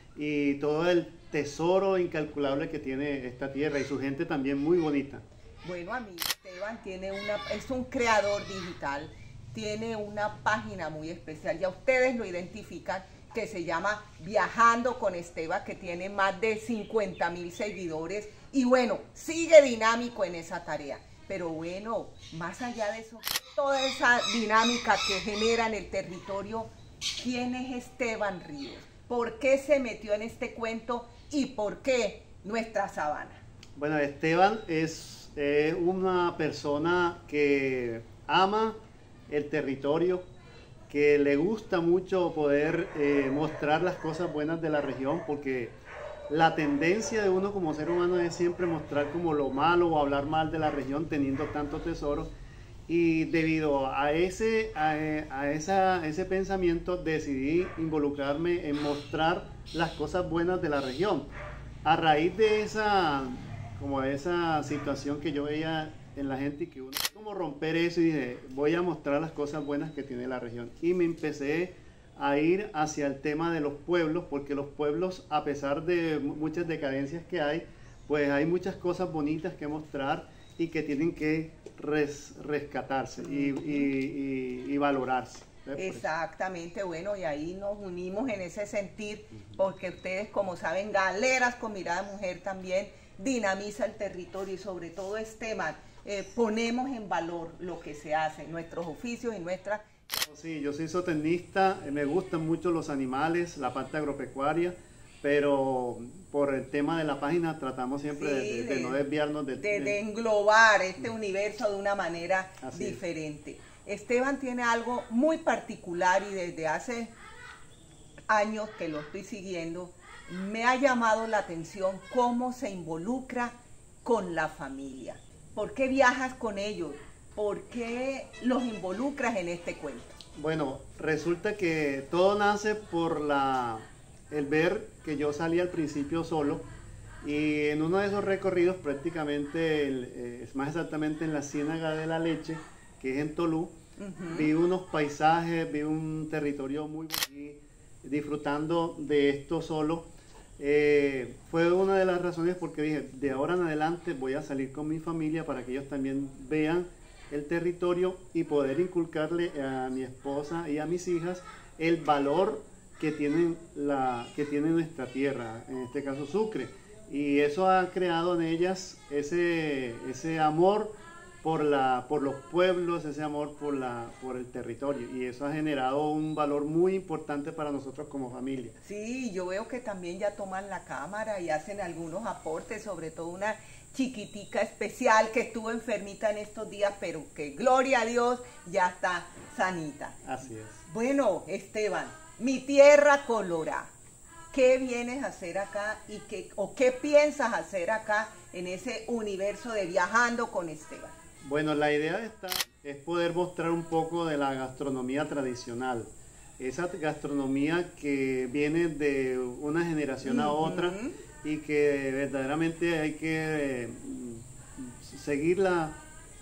y todo el tesoro incalculable que tiene esta tierra y su gente también muy bonita. Bueno, a mí Esteban tiene una, es un creador digital, tiene una página muy especial, ya ustedes lo identifican, que se llama Viajando con Esteban, que tiene más de 50 mil seguidores y bueno, sigue dinámico en esa tarea. Pero bueno, más allá de eso, toda esa dinámica que genera en el territorio, ¿quién es Esteban Ríos? ¿Por qué se metió en este cuento y por qué nuestra sabana? Bueno, Esteban es una persona que ama el territorio, que le gusta mucho poder eh, mostrar las cosas buenas de la región, porque la tendencia de uno como ser humano es siempre mostrar como lo malo o hablar mal de la región teniendo tanto tesoro. Y debido a ese, a, esa, ese pensamiento decidí involucrarme en mostrar las cosas buenas de la región. A raíz de esa, como esa situación que yo veía en la gente y que uno como romper eso y dije, voy a mostrar las cosas buenas que tiene la región. Y me empecé a ir hacia el tema de los pueblos, porque los pueblos, a pesar de muchas decadencias que hay, pues hay muchas cosas bonitas que mostrar y que tienen que rescatarse y, valorarse. Exactamente, bueno, y ahí nos unimos en ese sentir, porque ustedes, como saben, Galeras con Mirada Mujer también dinamiza el territorio y sobre todo este tema, eh, ponemos en valor lo que se hace, nuestros oficios y nuestras Sí, yo soy zootecnista, eh, me gustan mucho los animales, la parte agropecuaria, pero por el tema de la página tratamos siempre de, no desviarnos de, de, englobar este universo de una manera diferente. Esteban tiene algo muy particular y desde hace años que lo estoy siguiendo, me ha llamado la atención cómo se involucra con la familia. ¿Por qué viajas con ellos? ¿Por qué los involucras en este cuento? Bueno, resulta que todo nace por la, el ver que yo salí al principio solo y en uno de esos recorridos prácticamente, eh, es más exactamente en la Ciénaga de la Leche, que es en Tolú, vi unos paisajes, vi un territorio muy bonito, disfrutando de esto solo. Eh, fue una de las razones porque dije, de ahora en adelante voy a salir con mi familia para que ellos también vean el territorio y poder inculcarle a mi esposa y a mis hijas el valor que, tienen la, que tiene nuestra tierra, en este caso Sucre. Y eso ha creado en ellas ese, ese amor por, la, por los pueblos, ese amor por, la, por el territorio. Y eso ha generado un valor muy importante para nosotros como familia. Sí, yo veo que también ya toman la cámara y hacen algunos aportes, sobre todo una chiquitica especial que estuvo enfermita en estos días, pero que gloria a Dios ya está sanita. Así es. Bueno, Esteban, mi tierra colora. ¿Qué vienes a hacer acá y qué, o qué piensas hacer acá en ese universo de viajando con Esteban? Bueno, la idea de esta es poder mostrar un poco de la gastronomía tradicional. Esa gastronomía que viene de una generación a otra y que verdaderamente hay que mm, seguirla